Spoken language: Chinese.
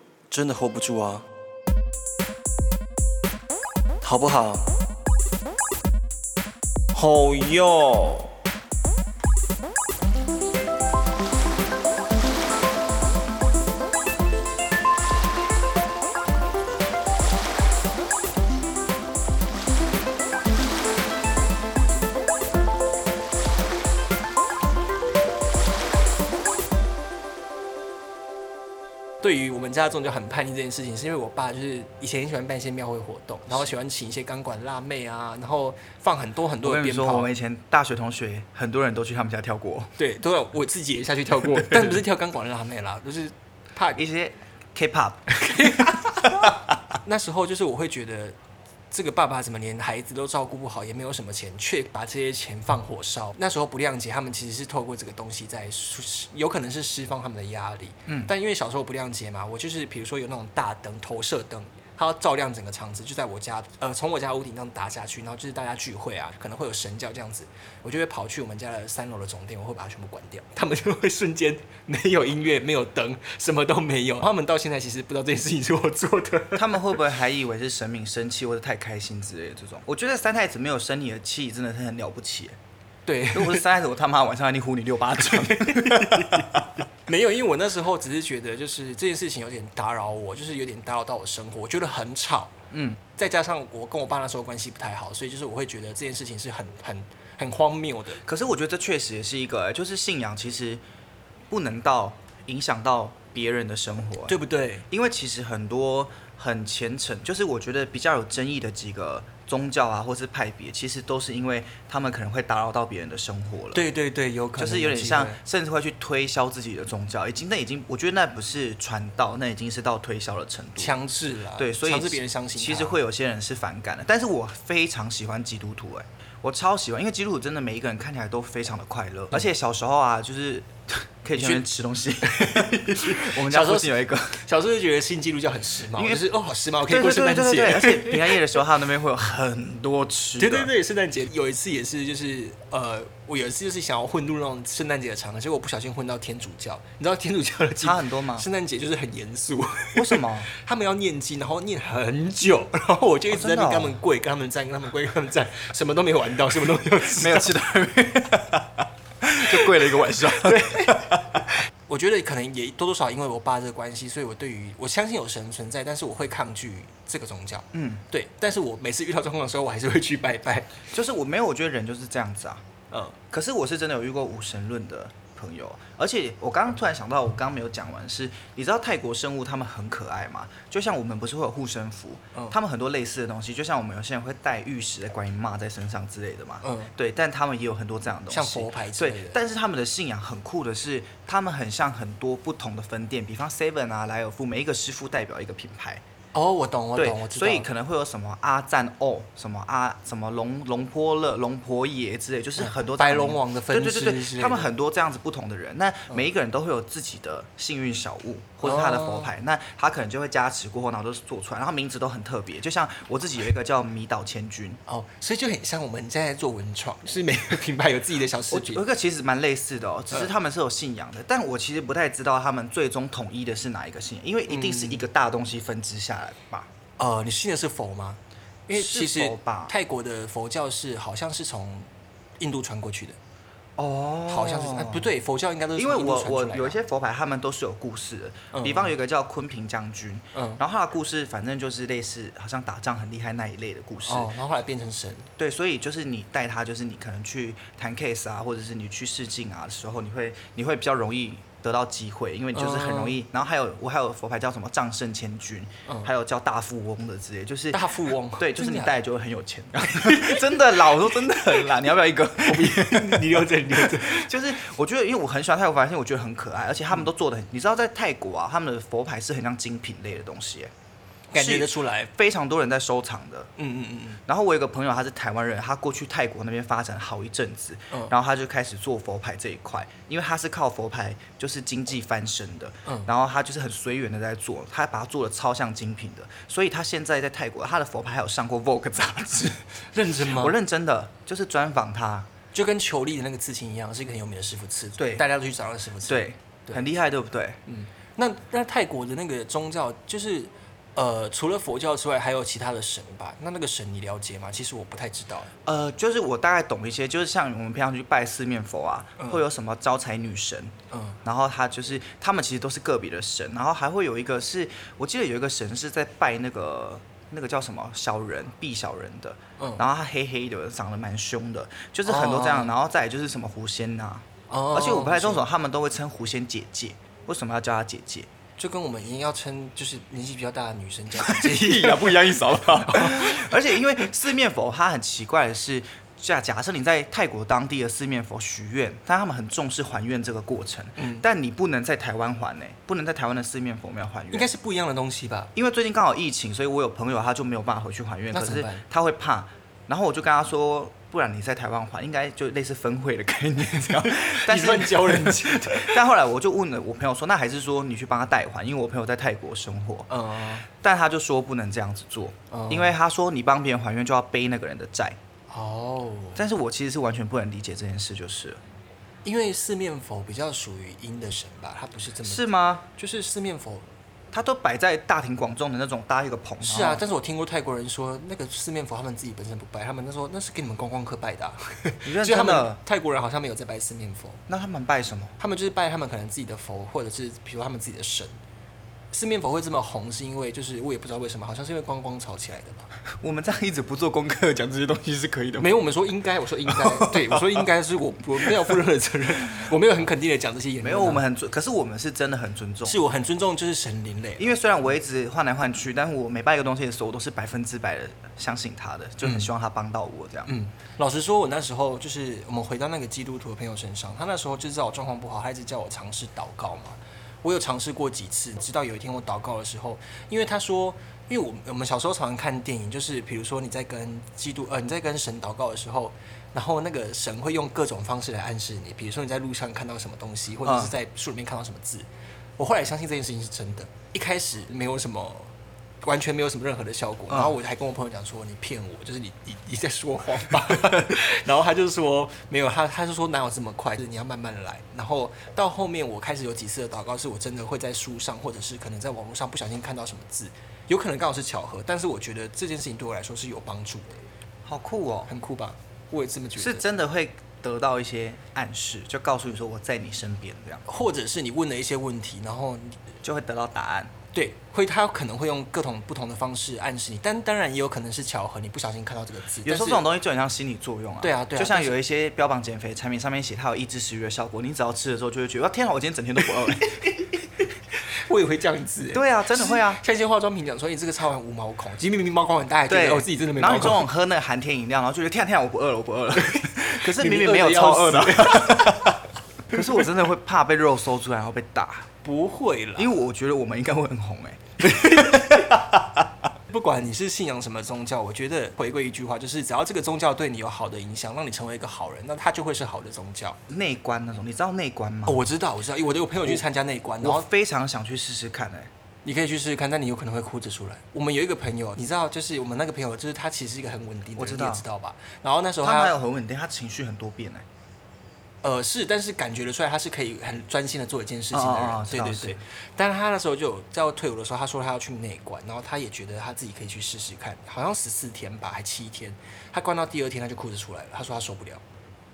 真的 hold 不住啊，好不好？好哟。对于我们家宗教很叛逆这件事情，是因为我爸就是以前很喜欢办一些庙会活动，然后喜欢请一些钢管辣妹啊，然后放很多很我多的跟你鞭说，我炮们，以前大学同学，很多人都去他们家跳过对，都有我自己也下去跳 过，但不是跳钢管辣妹啦，就是怕一些 K-pop，那时候就是我会觉得，这个爸爸怎么连孩子都照顾不好，也没有什么钱，却把这些钱放火烧。那时候不谅解，他们其实是透过这个东西在疏，有可能是释放他们的压力。嗯但因为小时候不谅解嘛，我就是比如说有那种大灯投射灯。它要照亮整个场子，就在我家，呃，从我家屋顶上打下去，然后就是大家聚会啊，可能会有神教这样子，我就会跑去我们家的三楼的总店，我会把它全部关掉， 他们就会瞬间没有音乐，没有灯，什么都没有。他们到现在其实不知道这件事情是我做的， 他们会不会还以为是神明生气或者太开心之类的这种？我觉得三太子没有生你的气，真的是很了不起。对， 如果是三太子，我他妈晚上一定呼你六巴掌。没有，因为我那时候只是觉得，就是这件事情有点打扰我，就是有点打扰到我生活，我觉得很吵。嗯，再加上我跟我爸那时候关系不太好，所以就是我会觉得这件事情是很很很荒谬的。 可是我觉得这确实也是一个、就是信仰其实不能到影响到别人的生活、对不对？因为其实很多很虔诚，就是我觉得比较有争议的几个宗教啊，或是派别，其实都是因为他们可能会打扰到别人的生活了。，对对对，有可就能是有点机会像，甚至会去推销自己的宗教，已经那已经，我觉得那不是传道，那已经是到推销的程度。强制啦，对，所以强制别人相信他。其实会有些人是反感的，但是我非常喜欢基督徒、哎，我超喜欢，因为基督徒真的每一个人看起来都非常的快嗯乐，而且小时候啊，就是 可以去那边吃东西。我们家小时候附近有一个，小时候就觉得信基督教很时髦，因为就是哦，好时髦，我可以对过对圣对诞对对，而节。且平安夜的时候，他那边会有很多吃的。对对对，圣诞节有一次也是，就是呃，我有一次就是想要混入那种圣诞节的场合，结果我不小心混到天主教。你知道天主教的差很多吗圣诞节就是很严肃， 为什么？他们要念经，然后念很久，然后我就一直在那边哦真的哦跟他们跪，跟他们站，跟他们跪，跟他们站，什么都没玩到，什么都没有吃。没有吃到， 就跪了一个晚上。我觉得可能也多多少少因为我爸这个关系，所以我对于我相信有神存在，但是我会抗拒这个宗教。嗯，对，但是我每次遇到状况的时候，我还是会去拜拜。就是我没有，我觉得人就是这样子啊。嗯，可是我是真的有遇过无神论的朋友，而且我刚刚突然想到，我刚刚没有讲完是，你知道泰国生物他们很可爱嘛？就像我们不是会有护身符，嗯他们很多类似的东西，就像我们有些人会戴玉石的观音妈在身上之类的嘛。嗯对，但他们也有很多这样的东西，像佛牌之类对的，但是他们的信仰很酷的是，他们很像很多不同的分店，比方 Seven 啊、莱尔富，每一个师傅代表一个品牌。哦，我懂，我对懂，我，知道。所以可能会有什么阿赞哦，什么阿什么龙龙坡乐、龙婆野之类，就是嗯很多白这样的龙王的分对对支对之对，类他们的嗯很多这样子不同的人，那每一个人都会有自己的幸运小物或者他的佛哦牌，那他可能就会加持过后，然后都是做出来，然后名字都很特别，就像我自己有一个叫迷岛千军。哦，所以就很像我们现在做文创，就是每个品牌有自己的嗯小饰我品有一。个其实蛮类似的哦，只是他们是有信仰的，但我其实不太知道他们最终统一的是哪一个信仰，因为一定是一个大东西分支下来吧。呃，你信的是佛吗？因为是其实佛吧泰国的佛教是好像是从印度传过去的，哦好像是、哎不对，佛教应该都是因为从印度我传出我来的有一些佛牌，他们都是有故事的。嗯比方有一个叫昆平将军，嗯然后他的故事反正就是类似好像打仗很厉害那一类的故事。哦，然后后来变成神，对，所以就是你带他，就是你可能去谈 case 啊，或者是你去试镜啊的时候，你会你会比较容易得到机会，因为你就是很容易。然后还有我还有佛牌叫什么仗胜千军，哦嗯还有叫大富翁的之类，就是大富翁。对，就是你真的带就会很有钱。 真的啦，我说真的啦，你要不要一个？假的，你留着，你留着。 就是我觉得，因为我很喜欢泰国佛牌，因为我觉得很可爱，而且嗯他们都做的很，你知道在泰国啊，他们的佛牌是很像精品类的东西耶，感觉得出来。非常多人在收藏的。嗯嗯嗯嗯，然后我有一个朋友，他是台湾人，他过去泰国那边发展好一阵子，嗯然后他就开始做佛牌这一块，因为他是靠佛牌就是经济翻身的，嗯然后他就是很随缘的在做，他把它做的超像精品的，所以他现在在泰国，他的佛牌还有上过 Vogue 杂志，认真 吗？我认真的就是专访他，就跟裘力的那个刺青一样，是一个很有名的师傅刺的，对大家都去找那个师傅刺。对，对很厉害，对不对？嗯，那那泰国的那个宗教就是。呃，除了佛教之外，还有其他的神吧？那那个神你了解吗？其实我不太知道。呃，就是我大概懂一些，就是像我们平常去拜四面佛啊，嗯会有什么招财女神，嗯，然后他就是他们其实都是个别的神，然后还会有一个是我记得有一个神是在拜那个那个叫什么小人臂小人的，嗯然后他黑黑的，长得蛮凶的，就是很多这样，哦然后再来就是什么狐仙呐、哦而且我不太懂为什么他们都会称狐仙姐姐，为什么要叫她姐姐？就跟我们一样要称，就是年纪比较大的 女生叫姐姐一样不一样意思好不好？ 而且因为四面佛，它很奇怪的是，假假设你在泰国当地的四面佛许愿，但他们很重视还愿这个过程，嗯但你不能在台湾还呢、不能在台湾的四面佛庙还应该愿。是不一样的东西吧？因为最近刚好疫情，所以我有朋友他就没有办法回去还愿，那可怎么是办他会怕，然后我就跟他说。不然你在台湾还，应该就类似分会的概念这 样，但是乱教人家。 但后来我就问了我朋友说，那还是说你去帮他代还，因为我朋友在泰国生活，嗯，但他就说不能这样子做，嗯因为他说你帮别人还愿就要背那个人的债，哦，但是我其实是完全不能理解这件事，就是了嗯因为四面佛比较属于阴的神吧，它不是这么是吗？就是四面佛他都摆在大庭广众的那种搭一个棚，是啊然，后但是我听过泰国人说，那个四面佛他们自己本身不拜，他们那时候那是给你们观光客拜的、啊，你认所以他们真的？泰国人好像没有在拜四面佛，那他们拜什么？ 他们就是拜他们可能自己的佛，或者是比如他们自己的神。四面佛会这么红，是因为就是我也不知道为什么，好像是因为观光炒起来的吧。我们这样一直不做功课讲这些东西是可以的吗？ 没有，我们说应该，我说应该， 对我说应该是我我没有负任何责任，我没有很肯定的讲这些言论啊。没有，我们很尊，可是我们是真的很尊重。是我很尊重就是神灵类，因为虽然我一直换来换去，但是我每拜一个东西的时候，我都是百分之百的相信他的，就很希望他帮到我这样。嗯，老实说，我那时候就是我们回到那个基督徒的朋友身上，他那时候就知道我状况不好，他一直叫我尝试祷告嘛。我有尝试过几次，直到有一天我祷告的时候，因为他说，因为我我们小时候常常看电影，就是比如说你在跟基督呃你在跟神祷告的时候，然后那个神会用各种方式来暗示你，比如说你在路上看到什么东西，或者是在书里面看到什么字。我后来相信这件事情是真的，一开始没有什么。完全没有什么任何的效果，嗯然后我还跟我朋友讲说你骗我，就是你你你在说谎吧， 然后他就说没有，他他就说哪有这么快，就是你要慢慢来。然后到后面我开始有几次的祷告，是我真的会在书上或者是可能在网络上不小心看到什么字，有可能刚好是巧合，但是我觉得这件事情对我来说是有帮助的，好酷哦！很酷吧？我也这么觉得。是真的会得到一些暗示，就告诉你说我在你身边，这样或者是你问了一些问题，然后你就会得到答案。对会他可能会用各种不同的方式暗示你，但当然也有可能是巧合，你不小心看到这个字。有时候但是这种东西就很像心理作用啊。对啊对啊就但像是有一些标榜减肥产品上面写它有抑制食欲的效果，你只要吃了之后就会觉得，哇天啊，我今天整天都 不饿。我也会这样子、欸。对啊，真的 会啊。像一些化妆品讲说你这个超完无毛孔，其实明明毛孔很大，还觉对，得哦自己真的没然后毛你这孔。种喝那个寒天饮料，然后就觉得天啊天啊，我不饿了，我不饿 了。可是明明明明没有饿得要超饿的。 可是我真的会怕被肉搜出来，然后被打，不会啦，因为我觉得我们应该会很红哎、不管你是信仰什么宗教，我觉得回归一句话，就是只要这个宗教对你有好的影响，让你成为一个好人，那它就会是好的宗教。内观那种，你知道内观吗？哦，我知道，我知道，因为我都有朋友去参加内观，然我后非常想去试试看哎、你可以去试试看，但你有可能会哭着出来。我们有一个朋友，你知道，就是我们那个朋友，就是他其实是一个很稳定的人，我知道你也知道吧？然后那时候他们还他有很稳定，他情绪很多变哎、呃是，但是感觉得出来他是可以很专心的做一件事情的人，哦哦哦对知道对是对。但是他那时候就有在退伍的时候，他说他要去内关，然后他也觉得他自己可以去试试看，好像十四天吧，还七天，他关到第二天他就哭着出来了，他说他受不了。